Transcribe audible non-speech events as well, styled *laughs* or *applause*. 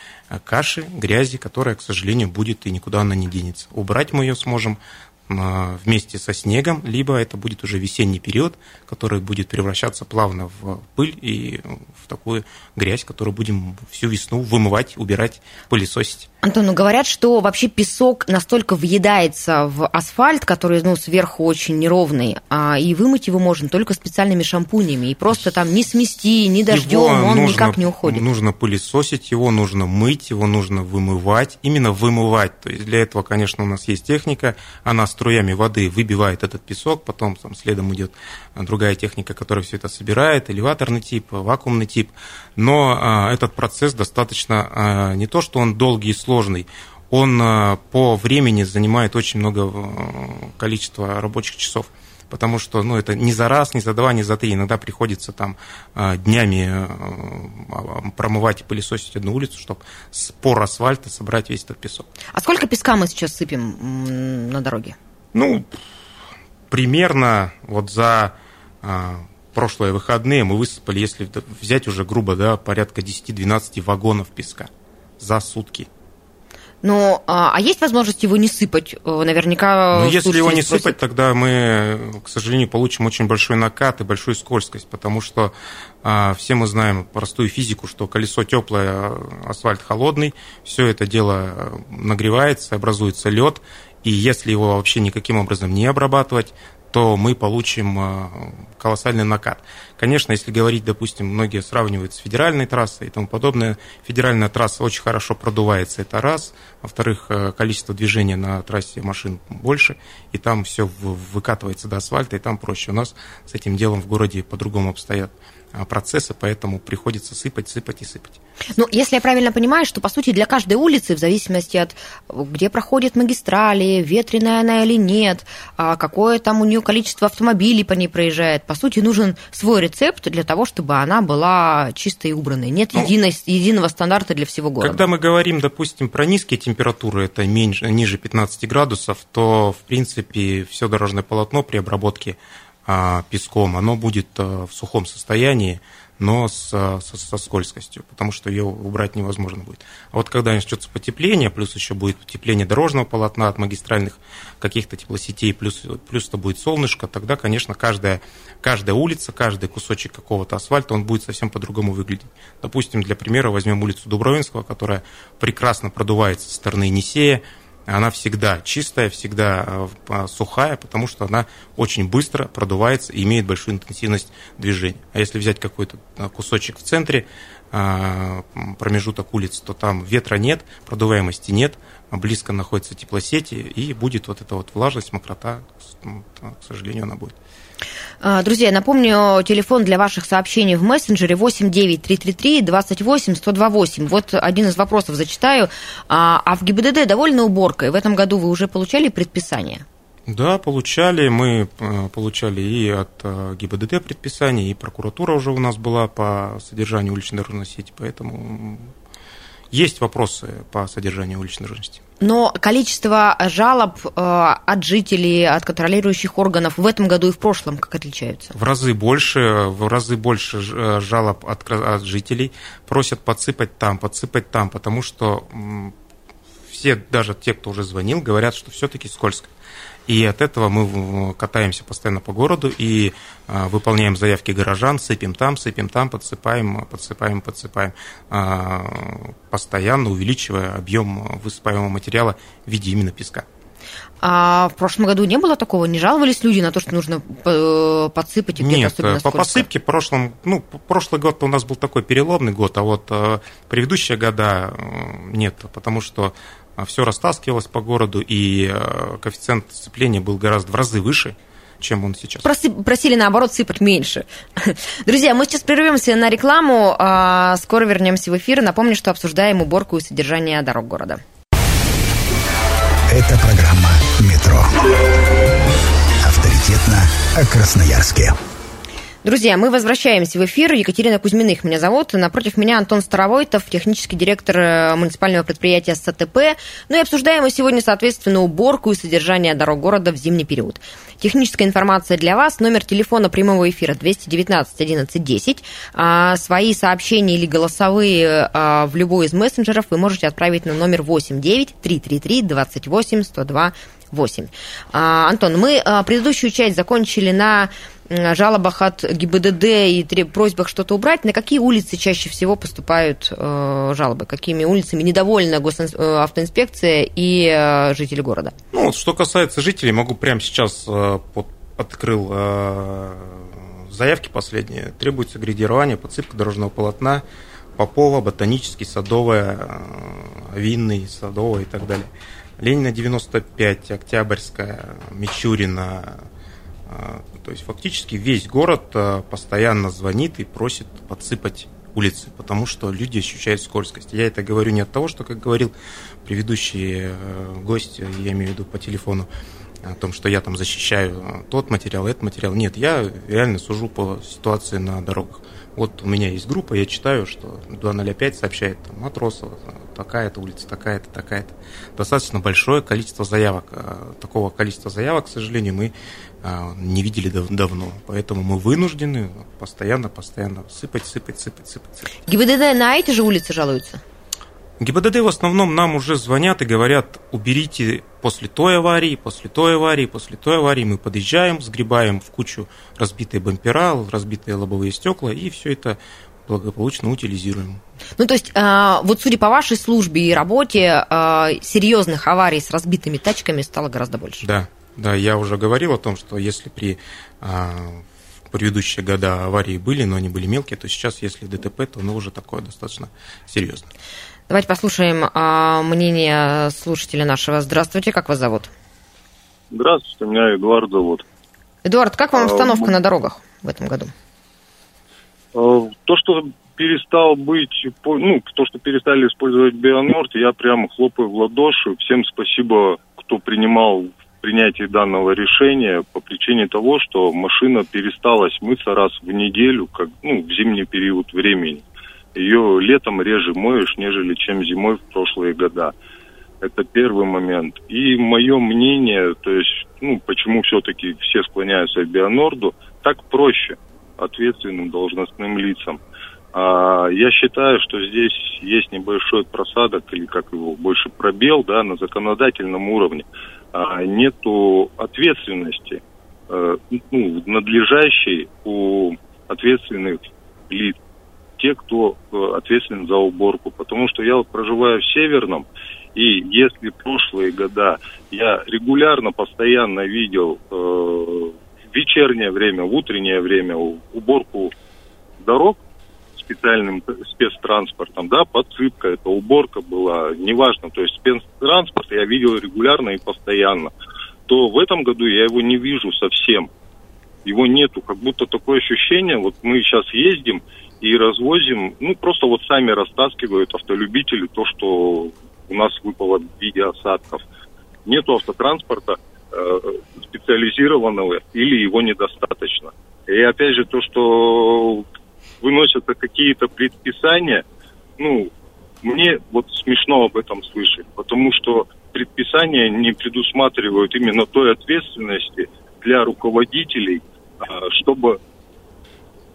Э, каши, грязи, которая, к сожалению, будет и никуда она не денется. Убрать мы ее сможем э, вместе со снегом, либо это будет уже весенний период, который будет превращаться плавно в пыль и в такую грязь, которую будем всю весну вымывать, убирать, пылесосить. Антон, ну говорят, что вообще песок настолько въедается в асфальт, который ну, сверху очень неровный, а, и вымыть его можно только специальными шампунями. И просто там не смести, ни дождем, его он нужно, никак не уходит. Нужно пылесосить его, нужно мыть, его нужно вымывать. Именно вымывать. То есть для этого, конечно, у нас есть техника. Она струями воды выбивает этот песок, потом там, следом идет другая техника, которая все это собирает, элеваторный тип, вакуумный тип. Но а, этот процесс достаточно а, не то, что он долгий и сложный. Он э, по времени занимает очень много э, количества рабочих часов потому что ну, это не за раз, не за два, не за три. Иногда приходится там э, днями промывать и пылесосить одну улицу, чтобы с пор асфальта собрать весь этот песок. А сколько песка мы сейчас сыпем на дороге? Ну, примерно вот за прошлые выходные мы высыпали, если взять уже грубо, да, порядка 10-12 вагонов песка за сутки. Ну, а, а есть возможность его не сыпать? Э, наверняка. Ну, если его не спросят. сыпать, тогда мы, к сожалению, получим очень большой накат и большую скользкость, потому что а, все мы знаем простую физику, что колесо теплое, асфальт холодный, все это дело нагревается, образуется лед, и если его вообще никаким образом не обрабатывать, то мы получим э, колоссальный накат. Конечно, если говорить, допустим, многие сравнивают с федеральной трассой и тому подобное, федеральная трасса очень хорошо продувается, это раз. Во-вторых, э, количество движения на трассе машин больше, и там все выкатывается до асфальта, и там проще. У нас с этим делом в городе по-другому обстоят а, процессы, поэтому приходится сыпать, сыпать и сыпать. Ну, если я правильно понимаю, что, по сути, для каждой улицы, в зависимости от где проходят магистрали, ветреная она или нет, а какое там у нее количество автомобилей по ней проезжает, по сути, нужен свой рецепт для того, чтобы она была чистой и убранной. Нет ну, единой, единого стандарта для всего города. Когда мы говорим, допустим, про низкие температуры, это меньше, ниже 15 градусов, то, в принципе, все дорожное полотно при обработке песком, оно будет а, в сухом состоянии, но с, со, со скользкостью, потому что ее убрать невозможно будет. А вот когда начнется потепление, плюс еще будет потепление дорожного полотна от магистральных каких-то теплосетей, плюс, плюс это будет солнышко, тогда, конечно, каждая, каждая улица, каждый кусочек какого-то асфальта, он будет совсем по-другому выглядеть. Допустим, для примера возьмем улицу Дубровинского, которая прекрасно продувается со стороны Енисея, она всегда чистая, всегда э, сухая, потому что она очень быстро продувается и имеет большую интенсивность движения. А если взять какой-то э, кусочек в центре, э, промежуток улиц, то там ветра нет, продуваемости нет, близко находятся теплосети, и будет вот эта вот влажность, мокрота, к сожалению, она будет. А, друзья, напомню, телефон для ваших сообщений в мессенджере 89333 28 128. Вот один из вопросов зачитаю. А, а в ГИБДД довольно уборкой? В этом году вы уже получали предписание? Да, получали. Мы э, получали и от э, ГИБДД предписание, и прокуратура уже у нас была по содержанию уличной дорожной сети, поэтому есть вопросы по содержанию уличной дорожности. Но количество жалоб э, от жителей, от контролирующих органов в этом году и в прошлом как отличаются? В разы больше, в разы больше э, жалоб от, от жителей. Просят подсыпать там, подсыпать там, потому что все, даже те, кто уже звонил, говорят, что все-таки скользко. И от этого мы катаемся постоянно по городу и а, выполняем заявки горожан, сыпем там, сыпем там, подсыпаем, подсыпаем, подсыпаем, а, постоянно увеличивая объем высыпаемого материала в виде именно песка. А в прошлом году не было такого? Не жаловались люди на то, что нужно э, подсыпать и Нет, особенно по посыпке прошлом, ну, прошлый год у нас был такой переломный год, а вот э, предыдущие года э, нет, потому что все растаскивалось по городу, и э, коэффициент сцепления был гораздо в разы выше, чем он сейчас. Проси- просили, наоборот, сыпать меньше. *laughs* Друзья, мы сейчас прервемся на рекламу, а скоро вернемся в эфир. Напомню, что обсуждаем уборку и содержание дорог города. Это программа «Метро». Авторитетно о Красноярске. Друзья, мы возвращаемся в эфир. Екатерина Кузьминых меня зовут. Напротив меня Антон Старовойтов, технический директор э, муниципального предприятия СТП. Ну и обсуждаем мы сегодня, соответственно, уборку и содержание дорог города в зимний период. Техническая информация для вас. Номер телефона прямого эфира 219 11 10. А, свои сообщения или голосовые а, в любой из мессенджеров вы можете отправить на номер 89 333 28 102 8. А, Антон, мы а, предыдущую часть закончили на жалобах от ГИБДД и просьбах что-то убрать. На какие улицы чаще всего поступают э, жалобы? Какими улицами недовольна госавтоинспекция и э, жители города? Ну, что касается жителей, могу прямо сейчас э, под- открыл э, заявки последние. Требуется градирование, подсыпка дорожного полотна, Попова, Ботанический, Садовая, э, Винный, Садовая и так далее. Ленина 95, Октябрьская, Мичурина. э, То есть фактически весь город э, постоянно звонит и просит подсыпать улицы, потому что люди ощущают скользкость. Я это говорю не от того, что, как говорил предыдущий э, гость, я имею в виду по телефону, о том, что я там защищаю тот материал, этот материал. Нет, я реально сужу по ситуации на дорогах. Вот у меня есть группа, я читаю, что 205 сообщает там, Матросова, такая-то улица, такая-то, такая-то. Достаточно большое количество заявок. А Такого количества заявок, к сожалению, мы а, не видели дав- давно. Поэтому мы вынуждены постоянно, постоянно сыпать, сыпать, сыпать, сыпать, сыпать. ГИБДД на эти же улицы жалуются? ГИБДД в основном нам уже звонят и говорят, уберите после той аварии, после той аварии, после той аварии. Мы подъезжаем, сгребаем в кучу разбитые бампера, разбитые лобовые стекла, и все это благополучно утилизируем. Ну, то есть, а, вот судя по вашей службе и работе, а, серьезных аварий с разбитыми тачками стало гораздо больше. Да, да, я уже говорил о том, что если при а, предыдущие года аварии были, но они были мелкие, то сейчас, если ДТП, то оно уже такое достаточно серьезное. Давайте послушаем а, мнение слушателя нашего. Здравствуйте, как вас зовут? Здравствуйте, меня Эдуард зовут. Эдуард, как вам А, обстановка ну- на дорогах в этом году? Э, То, что перестал быть, ну, то, что перестали использовать Бионорд, я прямо хлопаю в ладоши. Всем спасибо, кто принимал в принятии данного решения по причине того, что машина перестала смыться раз в неделю, как, ну, в зимний период времени. Ее летом реже моешь, нежели чем зимой в прошлые года. Это первый момент. И мое мнение, то есть, ну, почему все-таки все склоняются к Бионорду, так проще ответственным должностным лицам. А, я считаю, что здесь есть небольшой просадок, или как его больше пробел, да, на законодательном уровне. А, нету ответственности, э, ну, надлежащей у ответственных лиц, те, кто э, ответственен за уборку. Потому что я вот проживаю в Северном, и если прошлые года я регулярно, постоянно видел э, вечернее время, утреннее время уборку дорог специальным спецтранспортом, да, подсыпка, это уборка была, неважно, то есть спецтранспорт я видел регулярно и постоянно, то в этом году я его не вижу совсем. Его нету, как будто такое ощущение, вот мы сейчас ездим и развозим, ну, просто вот сами растаскивают автолюбители то, что у нас выпало в виде осадков. Нету автотранспорта э, специализированного или его недостаточно. И опять же то, что выносятся какие-то предписания, ну, мне вот смешно об этом слышать, потому что предписания не предусматривают именно той ответственности для руководителей, а, чтобы